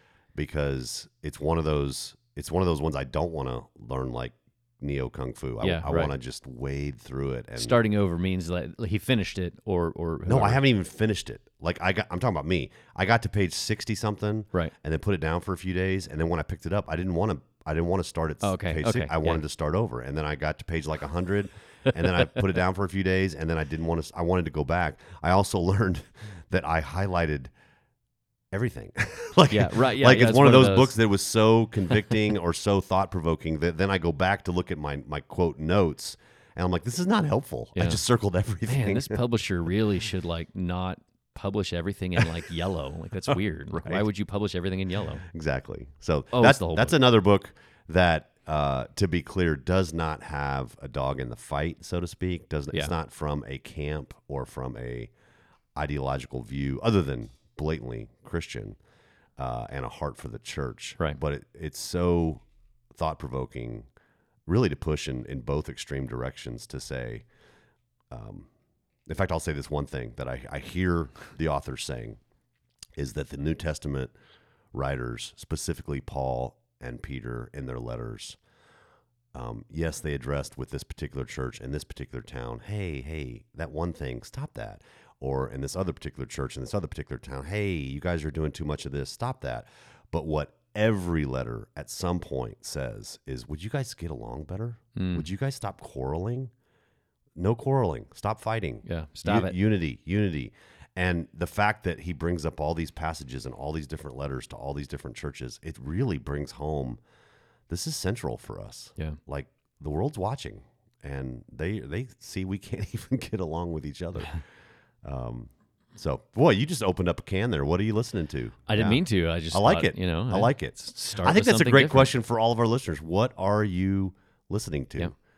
because it's one of those it's one of those ones I don't want to learn like neo kung fu. I, Yeah, I right. want to just wade through it and Starting over means that he finished it, or or No, I haven't even finished it. Like I got, I'm talking about me. I got to page sixty something, Right. and then put it down for a few days, and then when I picked it up, I didn't want to. I didn't want to start at Oh, okay, page okay, six. I yeah. wanted to start over, and then I got to page like hundred, and then I put it down for a few days, and then I didn't want to. I wanted to go back. I also learned that I highlighted everything. like Yeah, right, yeah, like yeah, it's it's one of one of those, those- books that was so convicting or so thought provoking that then I go back to look at my my quote notes, and I'm like, this is not helpful. I just circled everything. Man, this publisher really should like not publish everything in like yellow. Like that's weird. Like, Why would you publish everything in yellow? Exactly. So Oh, that's the whole that's book. another book that, uh, to be clear, does not have a dog in the fight, so to speak. Does Yeah. it's not from a camp or from a ideological view, other than blatantly Christian, uh, and a heart for the church. Right. But it, it's so thought provoking, really, to push in in both extreme directions to say. Um, in fact, I'll say this one thing that I, I hear the author saying is that the New Testament writers, specifically Paul and Peter in their letters, um, yes, they addressed with this particular church in this particular town, hey, hey, that one thing, stop that. Or in this other particular church in this other particular town, hey, you guys are doing too much of this, stop that. But what every letter at some point says is, would you guys get along better? Would you guys stop quarreling? No quarreling. Stop fighting. Yeah, stop U- it. Unity, unity. And the fact that he brings up all these passages and all these different letters to all these different churches, it really brings home this is central for us. Yeah. Like the world's watching and they they see we can't even get along with each other. um so boy, you just opened up a can there. What are you listening to? I didn't Yeah. mean to. I just I like thought, it. You know, I like it. Start I think that's a great different. question for all of our listeners. What are you listening to? Yeah.